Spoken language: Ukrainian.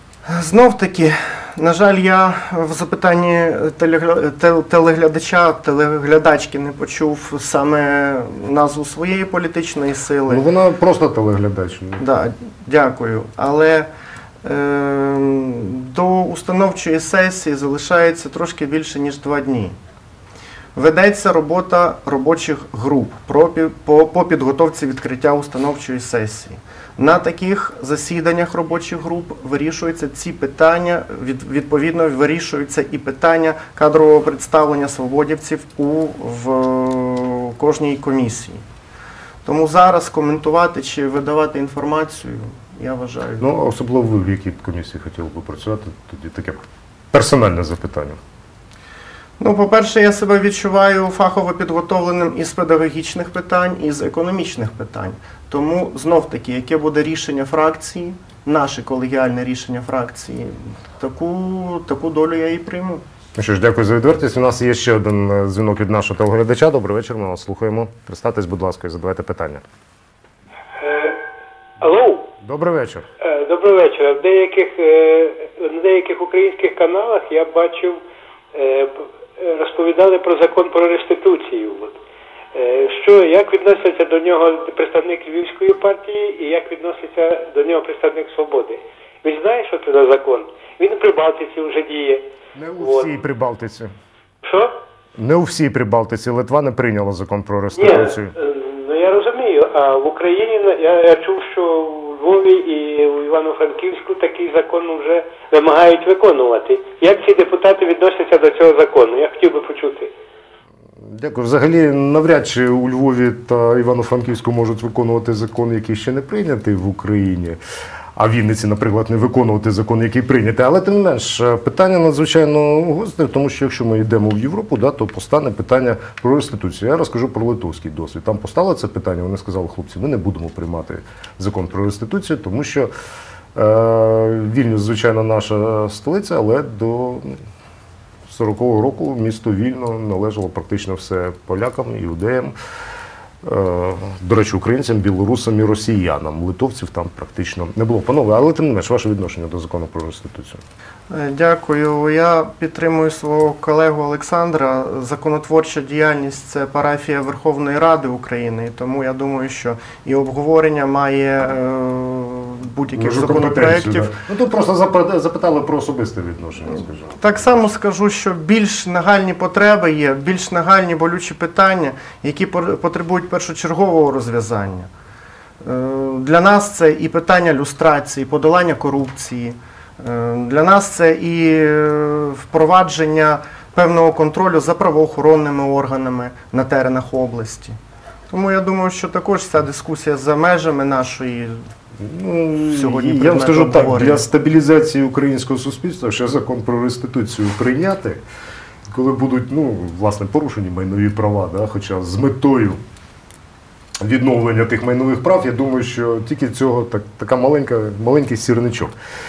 Знов таки, на жаль, я в запитанні телегля- телеглядача, телеглядачки не почув саме назву своєї політичної сили. Ну вона просто телеглядач. Да, дякую. Але до установчої сесії залишається трошки більше, ніж два дні. Ведеться робота робочих груп по, підготовці відкриття установчої сесії. На таких засіданнях робочих груп вирішуються ці питання, відповідно, вирішуються і питання кадрового представлення свободівців у в, кожній комісії. Тому зараз коментувати чи видавати інформацію, я вважаю. Ну, особливо ви в якій комісії хотіли би працювати, тоді таке персональне запитання. Ну, по-перше, я себе відчуваю фахово підготовленим із педагогічних питань, і з економічних питань. Тому знов таки, яке буде рішення фракції, наше колегіальне рішення фракції, таку, таку долю я і прийму. Ну що ж, дякую за відвертість. У нас є ще один е, дзвінок від нашого телеглядача. Добрий вечір, ми вас слухаємо. Представтесь, будь ласка, і задавайте питання. Е, Алло, Добрий вечір. Е, доброго вечора. В деяких, е, на деяких українських каналах я бачив, е, розповідали про закон про реституцію. Що, як відноситься до нього представник Львівської партії і як відноситься до нього представник Свободи? Він знає, що це за закон? Він у Прибалтиці вже діє. Не у От. всій Прибалтиці. Що? Не у всій Прибалтиці. Литва не прийняла закон про Ні, реституцію. е, ну я розумію. А в Україні я, я чув, що Львові і у Івано-Франківську такий закон вже вимагають виконувати. Як ці депутати відносяться до цього закону? Я хотів би почути. Дякую. Взагалі, навряд чи у Львові та Івано-Франківську можуть виконувати закон, який ще не прийнятий в Україні. А в Вінниці, наприклад, не виконувати закон, який прийнятий. Але тим не менш, е, питання надзвичайно гостре, тому що якщо ми йдемо в Європу, да, то постане питання про реституцію. Я розкажу про литовський досвід. Там постало це питання. Вони сказали, хлопці, ми не будемо приймати закон про реституцію, тому що е, Вільнюс, звичайно, наша столиця, але до 40-го року місто Вільно належало практично все полякам, іудеям. Е, До речі, українцям, білорусам і росіянам. Литовців там практично не було. Панове, але тим не менш, ваше відношення до закону про реституцію. Е, Дякую. Я підтримую свого колегу Олександра. Законотворча діяльність це парафія Верховної Ради України, тому я думаю, що і обговорення має е, будь-яких Може, законопроєктів. да? Ну тут просто запит- запитали про особисте відношення, скажімо. Так само скажу, що більш нагальні потреби є, більш нагальні болючі питання, які потребують першочергового розв'язання. Е, Для нас це і питання люстрації, подолання корупції. Е, Для нас це і е, впровадження певного контролю за правоохоронними органами на теренах області. Тому я думаю, що також ця дискусія за межами нашої Ну, Сьогодні я вам скажу так, для стабілізації українського суспільства ще закон про реституцію прийняти, коли будуть ну, власне, порушені майнові права, да, хоча з метою відновлення тих майнових прав, я думаю, що тільки цього так, така маленька, маленький сірничок.